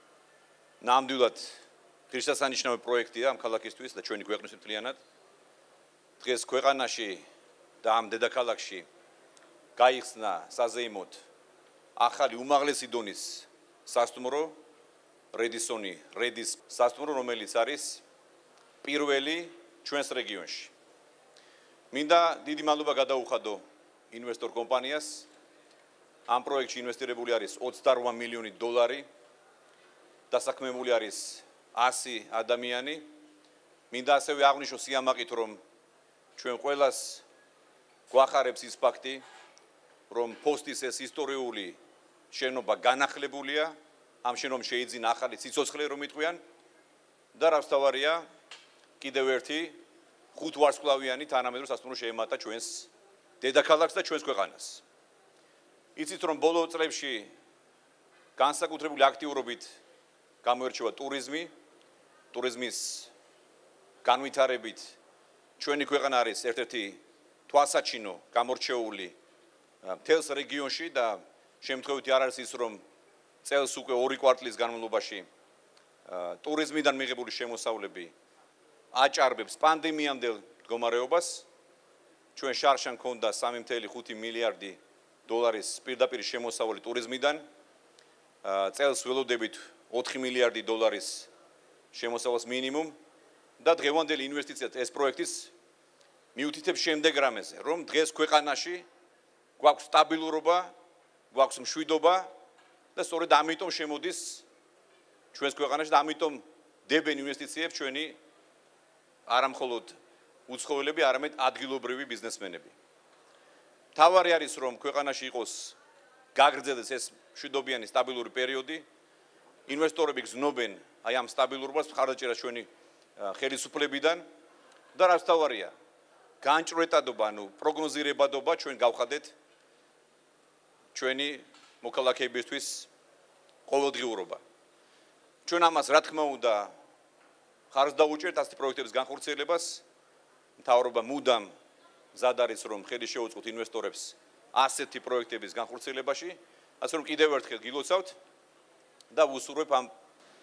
ნამდვილად ქრისტესანიშნავი პროექტია ამ ქალაქისთვის და ჩვენი ქვეყნის მთლიანად. დღეს ქვეყანაში და ამ დედაქალაქში გაიხსნა საზეიმოდ ახალი უმაღლესი დონის სასტუმრო რედისონი რედის სასტუმრო რომელიც არის პირველი ჩვენს რეგიონში. მინდა დიდი მადლობა გადაუხადო ინვესტორ კომპანიას. ამ პროექტში ინვესტირებული არის 28 მილიონი დოლარი. დასაქმებული არის 100 ადამიანი. მინდა ასევე აღნიშნო სიამაყით რომ ჩვენ ყოველას გვახარებს ის ფაქტი რომ პოსტის ეს ისტორიული შენობა განახლებულია ამ შენომ შეიძინა ახალი ციცოცხლე რომ იტყვიან და რაც თავარია კიდევ ერთი ხუთ ვარსკვლავიანი თანამედროვე სასტუმრო შეემატა ჩვენს დედაქალაქს და ჩვენს ქვეყანას. იცით რომ ბოლო წლებში განსაკუთრებული აქტიურობით გამოირჩევა ტურიზმი, ტურიზმის განვითარებით ჩვენი ქვეყანა არის ერთ-ერთი თვალსაჩინო გამორჩეული მთელს რეგიონში და შემთხვევით არ არის ის რომ წელს უკვე ორი კვარტლის განმავლობაში ტურიზმიდან მიღებული შემოსავლები აჭარბებს პანდემიამდელ მდგომარეობას. ჩვენ შარშან ქონდა 3.5 მილიარდი დოლარის პირდაპირ შემოსავალი ტურიზმიდან. წელს ველოდებით 4 მილიარდი დოლარის შემოსავალს მინიმუმ და დღევანდელი ინვესტიცია ეს პროექტის მიუთითებს შემდეგ რამეზე, რომ დღეს ქვეყანაში გვაქვს სტაბილურობა, გვაქვს მშვიდობა და სწორედ ამიტომ შემოდის ჩვენს ქვეყანაში და ამიტომ დებენ ინვესტიციებს ჩვენი არამხოლოდ უცხოელები, არამედ ადგილობრივი ბიზნესმენები. თავარი არის რომ ქვეყანაში იყოს გაგრძელდეს ეს მშვიდობიანი სტაბილური პერიოდი. ინვესტორები გზნობენ აი ამ სტაბილურობას მხარდაჭერას ჩვენი ხელისუფლებიდან და რაც თავარია განჭრეტადობა, ანუ პროგნოზირებადობა ჩვენ გავხადეთ ჩვენი მოქალაქეებისთვის ყოველდღიურობა. ჩვენ ამას რა თქმა უნდა ხარს დაუჭერთ ასეთი პროექტების განხორციელებას. მთავრობა მუდამ ზად არის რომ ხელი შეუწყოთ ინვესტორებს ასეთი პროექტების განხორციელებაში, ასე რომ კიდევ ერთხელ გილოცავთ და ვუსურვებ ამ